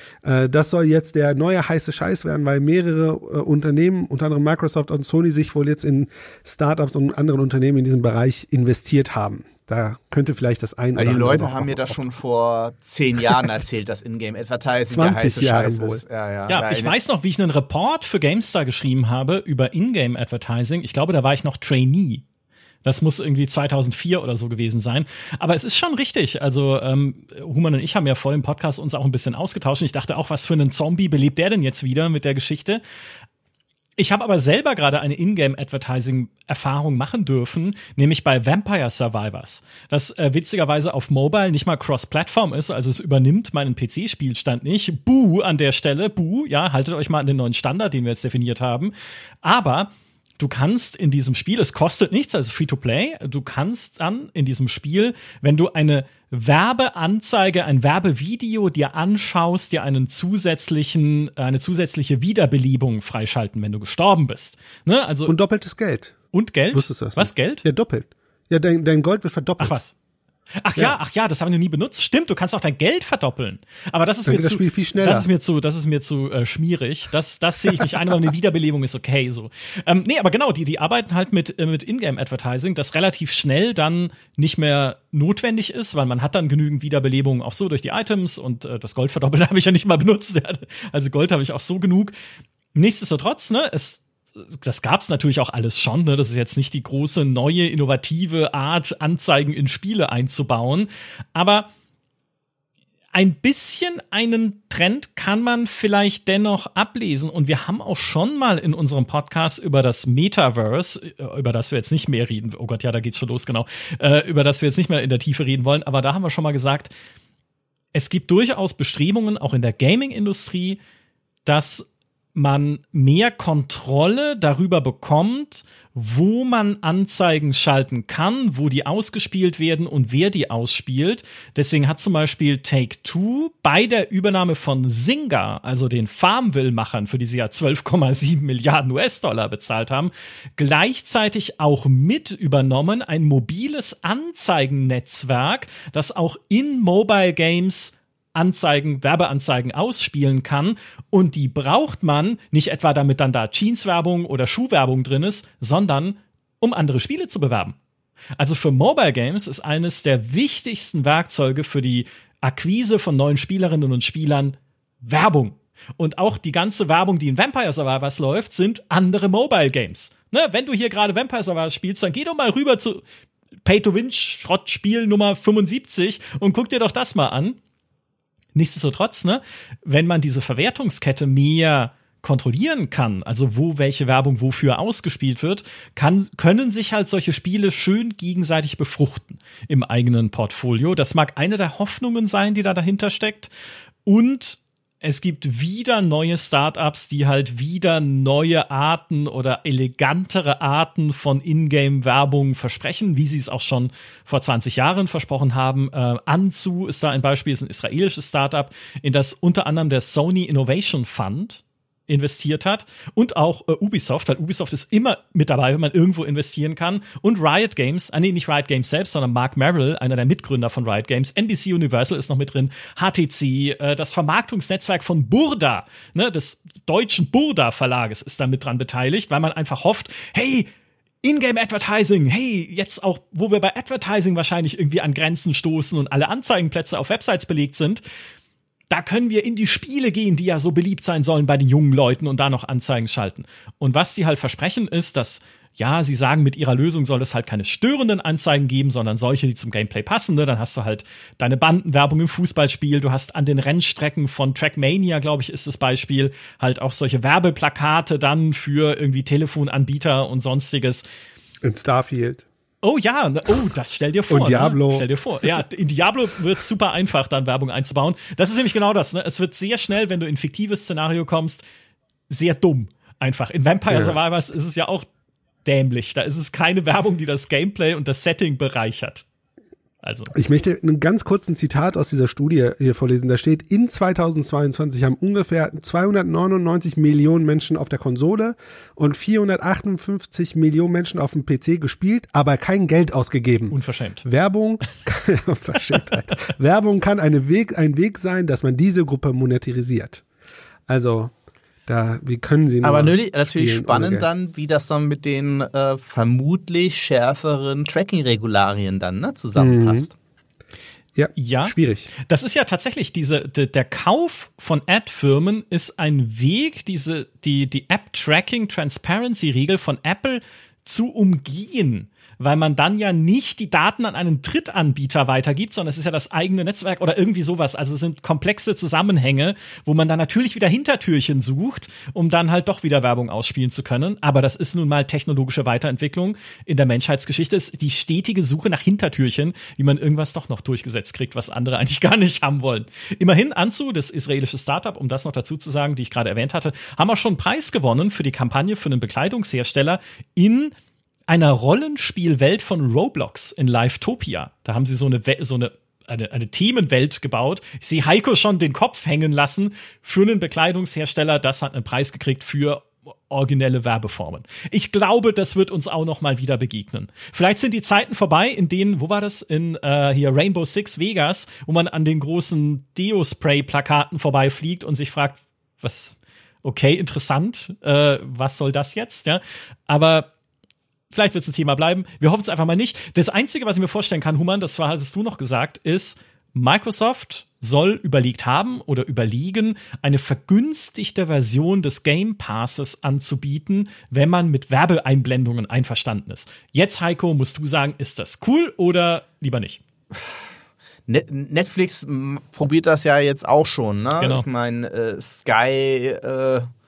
Äh, das soll jetzt der neue heiße Scheiß werden, weil mehrere äh, Unternehmen, unter anderem Microsoft und Sony, sich wohl jetzt in Startups und anderen Unternehmen in diesem Bereich investiert haben. Da könnte vielleicht das ein oder Die Leute haben mir das schon vor zehn Jahren erzählt, dass Ingame Advertising der heiße Jahren Scheiß ist. Ja, ja, ja ich weiß noch, wie ich einen Report für GameStar geschrieben habe über Ingame Advertising. Ich glaube, da war ich noch Trainee. Das muss irgendwie 2004 oder so gewesen sein. Aber es ist schon richtig. Also ähm, Human und ich haben ja vor dem Podcast uns auch ein bisschen ausgetauscht. Und ich dachte auch, was für einen Zombie belebt der denn jetzt wieder mit der Geschichte? Ich habe aber selber gerade eine Ingame-Advertising-Erfahrung machen dürfen, nämlich bei Vampire Survivors, das äh, witzigerweise auf Mobile nicht mal Cross-Plattform ist, also es übernimmt meinen PC-Spielstand nicht. Buh an der Stelle, buh, ja, haltet euch mal an den neuen Standard, den wir jetzt definiert haben. Aber du kannst in diesem Spiel, es kostet nichts, also free to play, du kannst dann in diesem Spiel, wenn du eine Werbeanzeige, ein Werbevideo dir anschaust, dir einen zusätzlichen, eine zusätzliche Wiederbelebung freischalten, wenn du gestorben bist. Ne? Also und doppeltes Geld. Und Geld? Wusstest du das? Was Geld? Ja, doppelt. Ja, dein, dein Gold wird verdoppelt. Ach was. Ach ja. ja. ach ja, das haben wir noch nie benutzt. Stimmt, du kannst auch dein Geld verdoppeln. Aber das ist Dann mir zu, das, das ist mir zu, das ist mir zu äh, schmierig. Das, das sehe ich nicht ein, aber eine Wiederbelebung ist okay so. Ähm, nee, aber genau, die, die arbeiten halt mit, äh, mit Ingame-Advertising, das relativ schnell dann nicht mehr notwendig ist, weil man hat dann genügend Wiederbelebung auch so durch die Items und äh, das Gold verdoppeln habe ich ja nicht mal benutzt. Also Gold habe ich auch so genug. Nichtsdestotrotz, ne, es das gab's natürlich auch alles schon. Ne? Das ist jetzt nicht die große, neue, innovative Art, Anzeigen in Spiele einzubauen. Aber ein bisschen einen Trend kann man vielleicht dennoch ablesen. Und wir haben auch schon mal in unserem Podcast über das Metaverse, äh, über das wir jetzt nicht mehr reden, oh Gott, ja, da geht's schon los, genau, äh, über das wir jetzt nicht mehr in der Tiefe reden wollen, aber da haben wir schon mal gesagt, es gibt durchaus Bestrebungen, auch in der Gaming-Industrie, dass man mehr Kontrolle darüber bekommt, wo man Anzeigen schalten kann, wo die ausgespielt werden und wer die ausspielt. Deswegen hat zum Beispiel Take-Two bei der Übernahme von Zynga, also den Farmville-Machern, für die sie ja 12,7 Milliarden US-Dollar bezahlt haben, gleichzeitig auch mit übernommen ein mobiles Anzeigennetzwerk, das auch in Mobile Games Anzeigen, Werbeanzeigen ausspielen kann. Und die braucht man nicht etwa, damit dann da Jeans-Werbung oder Schuhwerbung drin ist, sondern um andere Spiele zu bewerben. Also für Mobile Games ist eines der wichtigsten Werkzeuge für die Akquise von neuen Spielerinnen und Spielern Werbung. Und auch die ganze Werbung, die in Vampire Survivors läuft, sind andere Mobile Games. Ne, wenn du hier gerade Vampire Survivors spielst, dann geh doch mal rüber zu Pay-to-Win-Schrottspiel Nummer 75 und guck dir doch das mal an. Nichtsdestotrotz, ne, wenn man diese Verwertungskette mehr kontrollieren kann, also wo welche Werbung wofür ausgespielt wird, kann, können sich halt solche Spiele schön gegenseitig befruchten im eigenen Portfolio. Das mag eine der Hoffnungen sein, die da dahinter steckt. Und es gibt wieder neue Startups, die halt wieder neue Arten oder elegantere Arten von Ingame-Werbung versprechen, wie sie es auch schon vor 20 Jahren versprochen haben. Äh, Anzu ist da ein Beispiel, ist ein israelisches Startup, in das unter anderem der Sony Innovation Fund investiert hat. Und auch äh, Ubisoft, weil Ubisoft ist immer mit dabei, wenn man irgendwo investieren kann. Und Riot Games, ah nee, nicht Riot Games selbst, sondern Mark Merrill, einer der Mitgründer von Riot Games, NBC Universal ist noch mit drin, HTC, äh, das Vermarktungsnetzwerk von Burda, ne, des deutschen Burda Verlages ist da mit dran beteiligt, weil man einfach hofft, hey, Ingame Advertising, hey, jetzt auch, wo wir bei Advertising wahrscheinlich irgendwie an Grenzen stoßen und alle Anzeigenplätze auf Websites belegt sind, da können wir in die Spiele gehen, die ja so beliebt sein sollen bei den jungen Leuten und da noch Anzeigen schalten. Und was die halt versprechen ist, dass ja, sie sagen, mit ihrer Lösung soll es halt keine störenden Anzeigen geben, sondern solche, die zum Gameplay passen. Ne? Dann hast du halt deine Bandenwerbung im Fußballspiel. Du hast an den Rennstrecken von Trackmania, glaube ich, ist das Beispiel, halt auch solche Werbeplakate dann für irgendwie Telefonanbieter und sonstiges. In Starfield. Oh ja, ne, oh, das stell dir vor. Und Diablo. Ne? Stell dir vor. Ja, in Diablo wird es super einfach, dann Werbung einzubauen. Das ist nämlich genau das. Ne? Es wird sehr schnell, wenn du in ein fiktives Szenario kommst, sehr dumm. Einfach. In Vampire ja. Survivors ist es ja auch dämlich. Da ist es keine Werbung, die das Gameplay und das Setting bereichert. Also. Ich möchte einen ganz kurzen Zitat aus dieser Studie hier vorlesen. Da steht, in 2022 haben ungefähr 299 Millionen Menschen auf der Konsole und 458 Millionen Menschen auf dem PC gespielt, aber kein Geld ausgegeben. Unverschämt. Werbung, Werbung kann eine Weg, ein Weg sein, dass man diese Gruppe monetarisiert. Also, da, wie können sie Aber natürlich spannend dann, wie das dann mit den äh, vermutlich schärferen Tracking-Regularien dann ne, zusammenpasst. Mhm. Ja, ja, schwierig. Das ist ja tatsächlich diese, de, der Kauf von Ad-Firmen ist ein Weg, diese, die, die App-Tracking-Transparency-Regel von Apple zu umgehen weil man dann ja nicht die Daten an einen Drittanbieter weitergibt, sondern es ist ja das eigene Netzwerk oder irgendwie sowas. Also es sind komplexe Zusammenhänge, wo man dann natürlich wieder Hintertürchen sucht, um dann halt doch wieder Werbung ausspielen zu können. Aber das ist nun mal technologische Weiterentwicklung in der Menschheitsgeschichte. Ist die stetige Suche nach Hintertürchen, wie man irgendwas doch noch durchgesetzt kriegt, was andere eigentlich gar nicht haben wollen. Immerhin Anzu, das israelische Startup, um das noch dazu zu sagen, die ich gerade erwähnt hatte, haben auch schon einen Preis gewonnen für die Kampagne für einen Bekleidungshersteller in einer Rollenspielwelt von Roblox in Livetopia. Da haben sie so eine, so eine eine, eine Themenwelt gebaut. Ich sehe Heiko schon den Kopf hängen lassen für einen Bekleidungshersteller. Das hat einen Preis gekriegt für originelle Werbeformen. Ich glaube, das wird uns auch noch mal wieder begegnen. Vielleicht sind die Zeiten vorbei, in denen, wo war das in äh, hier Rainbow Six Vegas, wo man an den großen Deo Spray Plakaten vorbeifliegt und sich fragt, was? Okay, interessant. Äh, was soll das jetzt? Ja, aber Vielleicht wird es ein Thema bleiben. Wir hoffen es einfach mal nicht. Das Einzige, was ich mir vorstellen kann, Human, das war, hattest du noch gesagt, ist, Microsoft soll überlegt haben oder überlegen, eine vergünstigte Version des Game Passes anzubieten, wenn man mit Werbeeinblendungen einverstanden ist. Jetzt, Heiko, musst du sagen, ist das cool oder lieber nicht? Netflix probiert das ja jetzt auch schon. Ne? Genau. Ich meine, äh, Sky äh,